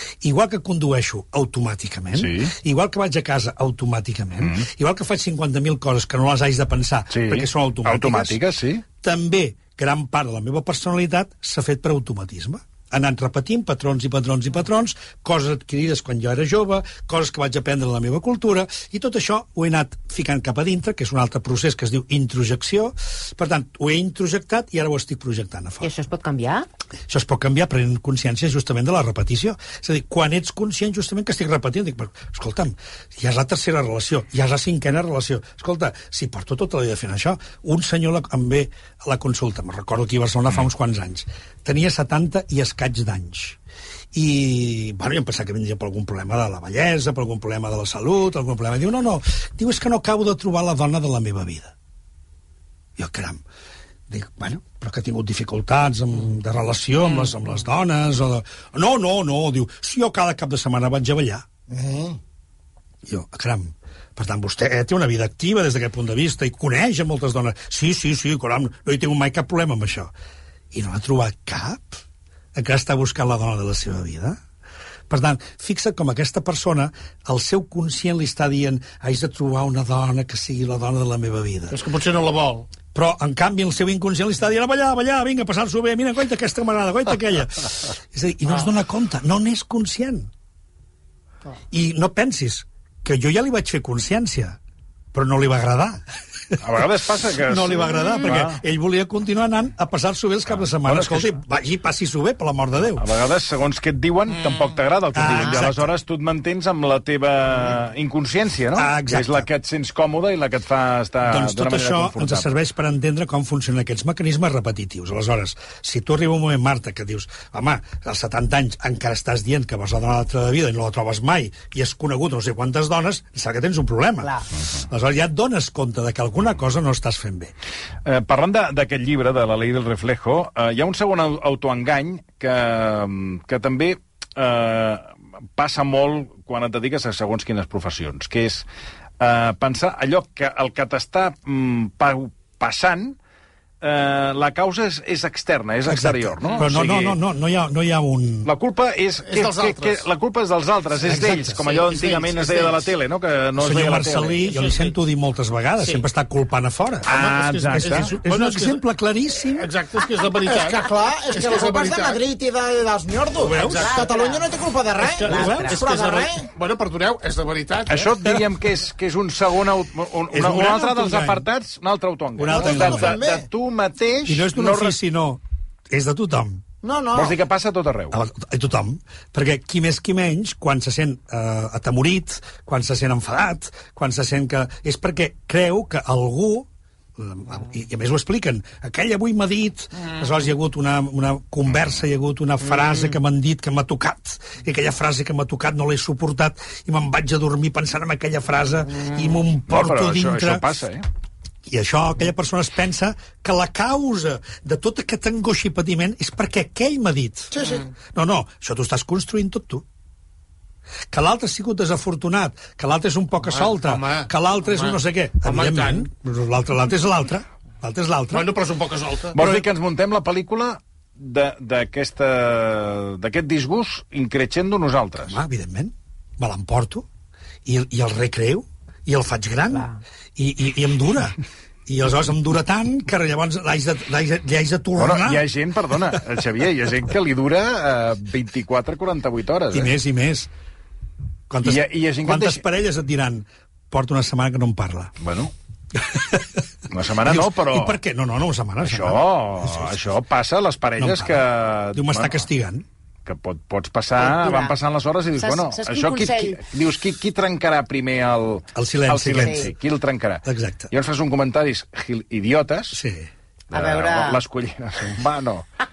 Igual que condueixo automàticament, Sí. igual que vaig a casa automàticament, mm. igual que faig 50.000 coses que no les haig de pensar Sí. perquè són automàtiques, Automàtiques, sí. també gran part de la meva personalitat s'ha fet per automatisme. Anant repetint patrons i patrons i patrons, coses adquirides quan jo era jove, coses que vaig aprendre de la meva cultura, i tot això ho he anat ficant cap a dintre, que és un altre procés que es diu introjecció. Per tant, ho he introjectat i ara ho estic projectant a I fora. això es pot canviar? Això es pot canviar prenent consciència justament de la repetició. És a dir, quan ets conscient justament que estic repetint, dic, però, escolta'm, ja és la tercera relació, ja és la cinquena relació. Escolta, si porto tota la vida fent això, un senyor la- em ve a la consulta, me'n recordo aquí a Barcelona fa uns quants anys, tenia 70 i escaig d'anys i, bueno, jo em pensava que vindria per algun problema de la bellesa, per algun problema de la salut, algun problema... Diu, no, no, diu, és que no acabo de trobar la dona de la meva vida. Jo, caram, dic, bueno, però que ha tingut dificultats amb, de relació amb les, amb les dones, o de... No, no, no, diu, si jo cada cap de setmana vaig a ballar. Eh? Jo, caram, per tant, vostè té una vida activa des d'aquest punt de vista i coneix a moltes dones. Sí, sí, sí, caram, no hi tinc mai cap problema amb això. I no ha trobat cap? Encara està buscant la dona de la seva vida? Per tant, fixa't com aquesta persona, el seu conscient li està dient haig de trobar una dona que sigui la dona de la meva vida. És que potser no la vol. Però, en canvi, el seu inconscient li està dient a ballar, a ballar, vinga, passar-s'ho bé, mira, goita aquesta m'agrada, goita aquella. És a dir, i no es dona compte, no n'és conscient. I no pensis que jo ja li vaig fer consciència, però no li va agradar. A vegades passa que... No li va agradar, perquè Clar. ell volia continuar anant a passar-s'ho bé els caps de setmana. Bueno, és que vagi, passi-s'ho bé, per l'amor de Déu. A vegades, segons què et diuen, tampoc t'agrada el que et Ah, diuen. I exacte. aleshores tu et mantens amb la teva inconsciència, no? Ah, Que és la que et sents còmode i la que et fa estar doncs d'una tot manera això ens serveix per entendre com funcionen aquests mecanismes repetitius. Aleshores, si tu arriba un moment, Marta, que dius home, als 70 anys encara estàs dient que vas a donar l'altra vida i no la trobes mai i has conegut no sé quantes dones, sap que tens un problema. Clar. Aleshores ja et dones compte de que alguna cosa no estàs fent bé. Eh, parlant d'aquest llibre, de la llei del reflejo, eh, hi ha un segon au- autoengany que, mm, que també eh, passa molt quan et dediques a segons quines professions, que és eh, pensar allò que el que t'està mm, pa passant eh, la causa és, és externa, és exterior, no? Però no, O no, sigui, no, no, no, hi ha, no hi ha un... La culpa és... És dels altres. la culpa és dels altres, és d'ells, com sí, allò és antigament d'ells, es deia de la tele, no? Que no es senyor Marcelí, tele. jo li sento dir moltes vegades, Sí. sempre està culpant a fora. Home, és que és- és- és- És un que exemple claríssim. Exacte, és que és la veritat. És que, clar, és, que la la culpa és de. Madrid i de, dels ñordos. veus? Catalunya no té culpa de res. És que, és que és de res. Bueno, perdoneu, és la veritat. Eh? Això diríem que és, que és un segon... Un, un un gran altre dels apartats, un altre autoengany. Un altre de, de, de, de tu mateix... I no és d'un no ofici, no. És de tothom. No, no. Vols dir que passa a tot arreu? A, a tothom. Perquè qui més qui menys, quan se sent eh, atemorit, quan se sent enfadat, quan se sent que... És perquè creu que algú i, i a més ho expliquen. Aquell avui m'ha dit... Mm. Aleshores hi ha hagut una, una conversa, hi ha hagut una frase que m'han dit que m'ha tocat, i aquella frase que m'ha tocat no l'he suportat, i me'n vaig a dormir pensant en aquella frase, i m'ho No, porto això, dintre... això passa, eh? I això, aquella persona es pensa que la causa de tot aquest angoix i patiment és perquè aquell m'ha dit. Sí, sí. No, no, això t'ho estàs construint tot tu. Que l'altre ha sigut desafortunat, que l'altre és un poc a solta, home, que l'altre és home, un no sé què. home, Evidentment, l'altre l'altre és l'altre. L'altre és l'altre. Bueno, però és un poc solta. Vols dir que ens muntem la pel·lícula de- d'aquesta- d'aquest disgust increixendo nosaltres? Home, evidentment. Me l'emporto i, i el recreo i el faig gran i, i, i em dura. I aleshores em dura tant que llavors l'haig de, de, de tornar. Bueno, hi ha gent, perdona, el Xavier, hi ha gent que li dura eh, 24-48 hores, I eh? més, i més. Quantes, I hi ha- i hi ha gent que quantes deixa- parelles et diran porta una setmana que no em parla? Bueno, una setmana Dius, no, però... I per què? No, no, no, una setmana. Això, setmana. això passa a les No parelles que... parla. Diu, m'està bueno, castigant. Que pot, pots passar, van passant les hores i dius, Saps- bueno, saps això qui, qui, dius, qui, qui trencarà primer el, El silenci, el silenci? aquest. Qui el trencarà? Exacte. I llavors fas un comentaris idiotes, Sí. A veure- les collines, va, no,